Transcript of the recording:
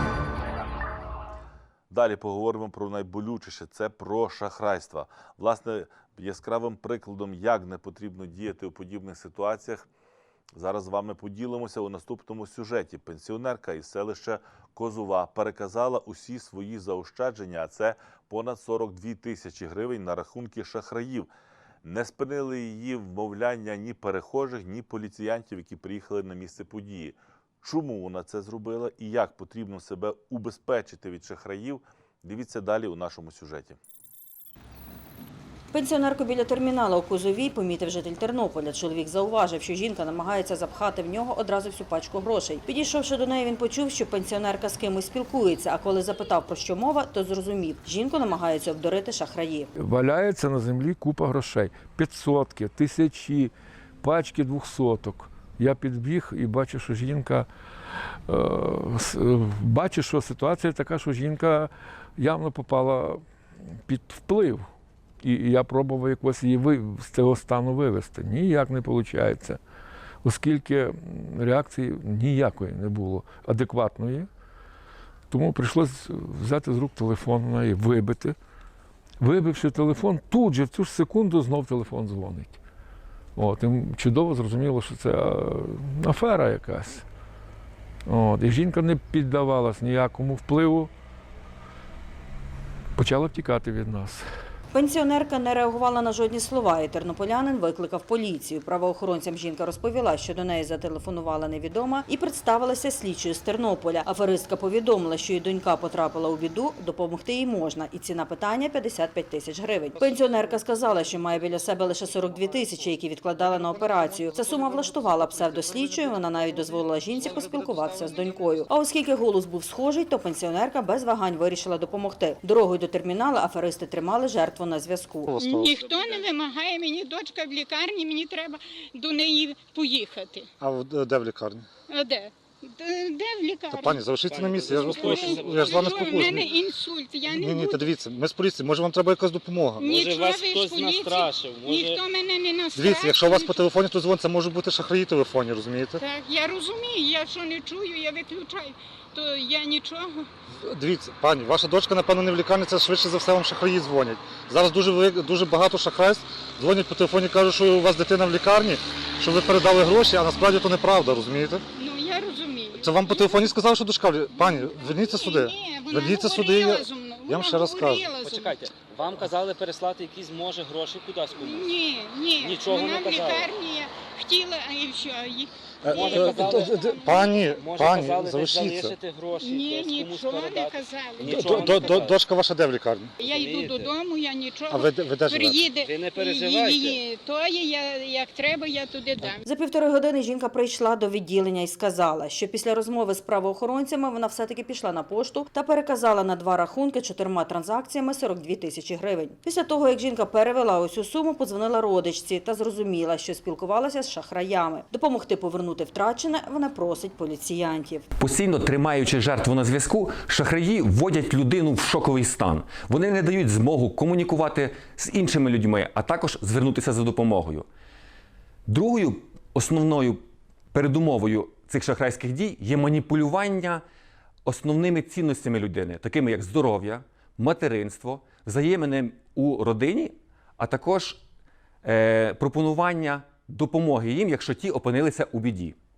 Далі поговоримо про найболючіше це про шахрайства. Власне, яскравим прикладом, як не потрібно діяти у подібних ситуаціях, зараз з вами поділимося у наступному сюжеті. Пенсіонерка із селища Козува переказала усі свої заощадження, а це понад 42 тисячі гривень на рахунки шахраїв. Не спинили її вмовляння ні перехожих, ні поліціянтів, які приїхали на місце події. Чому вона це зробила і як потрібно себе убезпечити від шахраїв? Дивіться далі у нашому сюжеті. Пенсіонерку біля терміналу у Кузовій помітив житель Тернополя. Чоловік зауважив, що жінка намагається запхати в нього одразу всю пачку грошей. Підійшовши до неї, він почув, що пенсіонерка з кимось спілкується. А коли запитав про що мова, то зрозумів, жінку намагаються обдурити шахраї. Валяється на землі купа грошей. П'ятсотки, тисячі, пачки двохсоток. Я підбіг і бачу, що жінка е, е, бачу, що ситуація така, що жінка явно попала під вплив. І і я пробував якось її ви- з цього стану вивести. Ніяк не виходить. Оскільки реакції ніякої не було адекватної. Тому прийшлося взяти з рук телефон неї, вибити. Вибивши телефон, тут же в цю ж секунду знов телефон дзвонить. От, і чудово зрозуміло, що це афера якась. От, і жінка не піддавалась ніякому впливу, почала втікати від нас. Пенсіонерка не реагувала на жодні слова, і тернополянин викликав поліцію. Правоохоронцям жінка розповіла, що до неї зателефонувала невідома і представилася слідчою з Тернополя. Аферистка повідомила, що її донька потрапила у біду, допомогти їй можна, і ціна питання 55 тисяч гривень. Пенсіонерка сказала, що має біля себе лише 42 тисячі, які відкладали на операцію. Ця сума влаштувала псевдослідчою. Вона навіть дозволила жінці поспілкуватися з донькою. А оскільки голос був схожий, то пенсіонерка без вагань вирішила допомогти. Дорогою до терміналу аферисти тримали жертву на зв'язку. Ніхто не вимагає, мені дочка в лікарні, мені треба до неї поїхати. А в- де в лікарні? А де? Де, де в лікарні? Та пані, залишіться на місці, я ж вас прошу, я ж з вами в мене інсульт, я не Ні, ні, буду. та дивіться, ми з поліції, може вам треба якась допомога. Нічого вас хтось поліції, настрашив, може- Ніхто мене не настрашив. Дивіться, якщо у вас по телефоні хтось дзвонить, це може бути шахраї телефоні, розумієте? Так, я розумію, я що не чую, я виключаю, то я нічого. Дивіться, пані, ваша дочка, напевно, не в лікарні, це швидше за все вам шахраї дзвонять. Зараз дуже велик- дуже багато шахрайств дзвонять по телефоні, кажуть, що у вас дитина в лікарні, що ви передали гроші, а насправді то неправда, розумієте? Це вам по телефоні сказали, що в Пані, верніться сюди. Ні, вона Верніться сюди, говорила я- зо мною, я вам вона ще раз кажу. говорила зо мною. Почекайте, вам казали переслати якісь може гроші кудись комусь. Ні, ні, Нічого вона не в казала? лікарні хотіла, а і що, І... Е, Може, е, казали- Пані, Може, пані, казали десь залишіться. залишити гроші, Ні, десь комусь нічого не передати. казали. Ні. Нічого До- до- казали. Дочка ваша де в лікарні? Я йду Розумієте? додому, я нічого. А ви, де- ви де живете? Приїде Ви не переживайте. її, то є, я, як треба, я туди дам. За півтори години жінка прийшла до відділення і сказала, що після розмови з правоохоронцями вона все-таки пішла на пошту та переказала на два рахунки чотирма транзакціями 42 тисячі гривень. Після того, як жінка перевела усю суму, подзвонила родичці та зрозуміла, що спілкувалася з шахраями. Допомогти повернути втрачене вона просить поліціянтів. Постійно тримаючи жертву на зв'язку, шахраї вводять людину в шоковий стан. Вони не дають змогу комунікувати з іншими людьми, а також звернутися за допомогою. Другою основною передумовою цих шахрайських дій є маніпулювання основними цінностями людини, такими як здоров'я, материнство, взаємини у родині, а також е, пропонування допомоги їм, якщо ті опинилися у біді.